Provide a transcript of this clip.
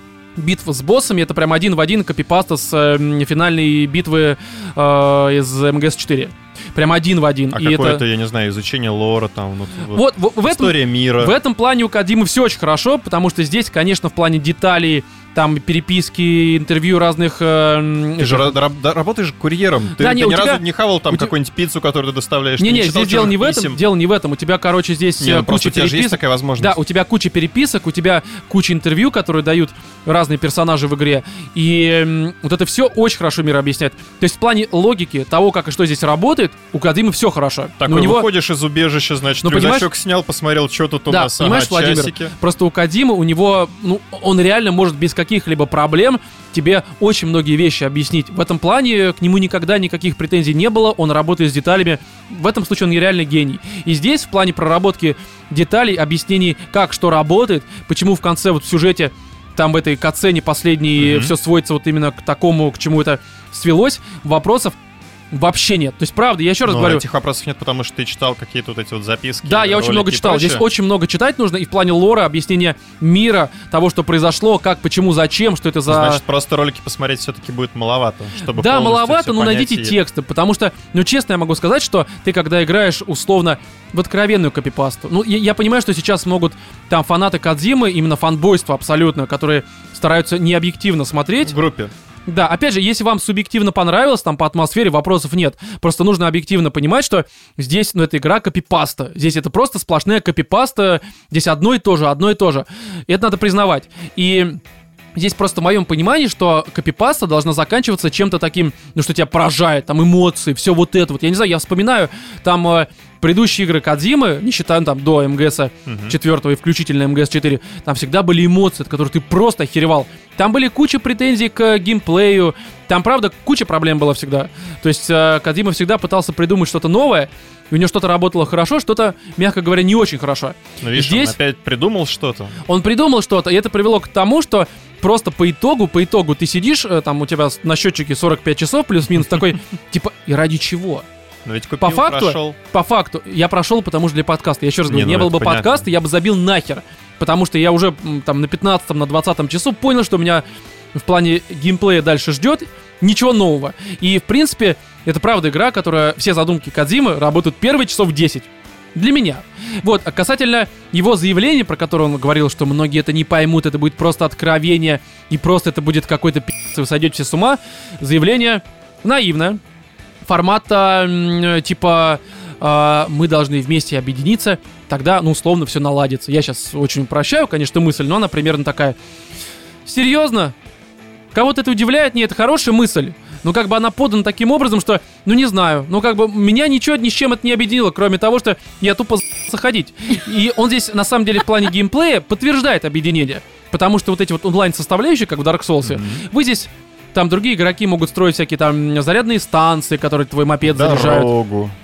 битв с боссами. Это прям один в один копипаста с эм, финальной битвы э, из МГС-4. Прям один в один. А и какое-то, это... я не знаю, изучение лора там, ну, вот, Вот, в, в этом история мира. в этом плане у Кадимы все очень хорошо, потому что здесь, конечно, в плане деталей, там переписки, интервью разных... эм, Ты же ра- раб- да, работаешь курьером. Ты, Да, ты не, ни у тебя- разу не хавал там у те- какую-нибудь пиццу, которую ты доставляешь. ты Не-не, читал здесь дело не в чужих этом, писем? дело не в этом. У тебя, короче, здесь Не, э, ну, куча просто у тебя же есть переписок. такая возможность. Да, у тебя куча переписок, у тебя куча интервью, которые дают разные персонажи в игре. И м, вот это все очень хорошо мир объясняет. То есть в плане логики того, как и что здесь работает, у Кадимы все хорошо. Такой Но у него... выходишь из убежища, значит, Ну, понимаешь- рюкзачок снял, посмотрел, что тут у да, нас, понимаешь, ага, Владимир, часики. просто у Кадимы, у него, ну, он реально может без каких-либо проблем тебе очень многие вещи объяснить. В этом плане к нему никогда никаких претензий не было, он работает с деталями. В этом случае он реально гений. И здесь в плане проработки деталей, объяснений, как что работает, почему в конце вот в сюжете там в этой катсцене последней Мгм. все сводится вот именно к такому, к чему это свелось, вопросов Вообще нет. То есть, правда, я еще раз Ну, говорю, Этих вопросов нет, потому что ты читал какие-то вот эти вот записки. да, я очень ролики много и читал. Здесь прочее. очень много читать нужно и в плане лора, объяснения мира, того, что произошло, как, почему, зачем, что это за... Ну, Значит, просто ролики посмотреть все-таки будет маловато. Чтобы да, полностью маловато, всё но понять найдите и- тексты, потому что, ну, честно, я могу сказать, что ты, когда играешь условно в откровенную копипасту, ну, я, я понимаю, что сейчас могут там фанаты Кадзимы, именно фанбойство абсолютно, которые стараются необъективно смотреть. В группе. Да, опять же, если вам субъективно понравилось, там по атмосфере вопросов нет. Просто нужно объективно понимать, что здесь, ну, это игра копипаста. Здесь это просто сплошная копипаста. Здесь одно и то же, одно и то же. И это надо признавать. И Здесь просто в моем понимании, что копипаста должна заканчиваться чем-то таким, ну, что тебя поражает, там эмоции, все вот это вот. Я не знаю, я вспоминаю, там э, предыдущие игры Кадзимы, не считая ну, там до МГСа Мгм. 4 и включительно МГС-4, там всегда были эмоции, от которых ты просто охеревал. Там были куча претензий к э, геймплею, там, правда, куча проблем было всегда. То есть э, Кадзима всегда пытался придумать что-то новое, и у него что-то работало хорошо, что-то, мягко говоря, не очень хорошо. Ну, видишь, Здесь- он опять придумал что-то. Он придумал что-то, и это привело к тому, что просто по итогу, по итогу ты сидишь, э, там у тебя с- на счетчике 45 часов плюс-минус такой, типа, и ради чего? Но ведь купил, По факту, прошел. по факту, я прошел, потому что для подкаста. Я еще раз Не, говорю, не, ну было бы это понятно. подкаста, я бы забил нахер. Потому что я уже м, там на 15 на 20 часу понял, что меня в плане геймплея дальше ждет ничего нового. И, в принципе, это правда игра, которая все задумки Кадзимы работают первые часов 10. Для меня. Вот, а касательно его заявления, про которое он говорил, что многие это не поймут, это будет просто откровение, и просто это будет какой-то пи***ц, и вы сойдете с ума, заявление наивное, формата м, типа а, мы должны вместе объединиться, тогда, ну, условно, все наладится. Я сейчас очень упрощаю, конечно, мысль, но она примерно такая. Серьезно? Кого-то это удивляет? Нет, это хорошая мысль. Но как бы она подана таким образом, что, ну не знаю, ну как бы меня ничего ни с чем это не объединило, кроме того, что я тупо заходить. И он здесь, на самом деле, в плане геймплея подтверждает объединение. Потому что вот эти вот онлайн-составляющие, как в Dark Souls, вы здесь, там другие игроки могут строить всякие там м, зарядные станции, которые твой мопед заряжают Дорогу.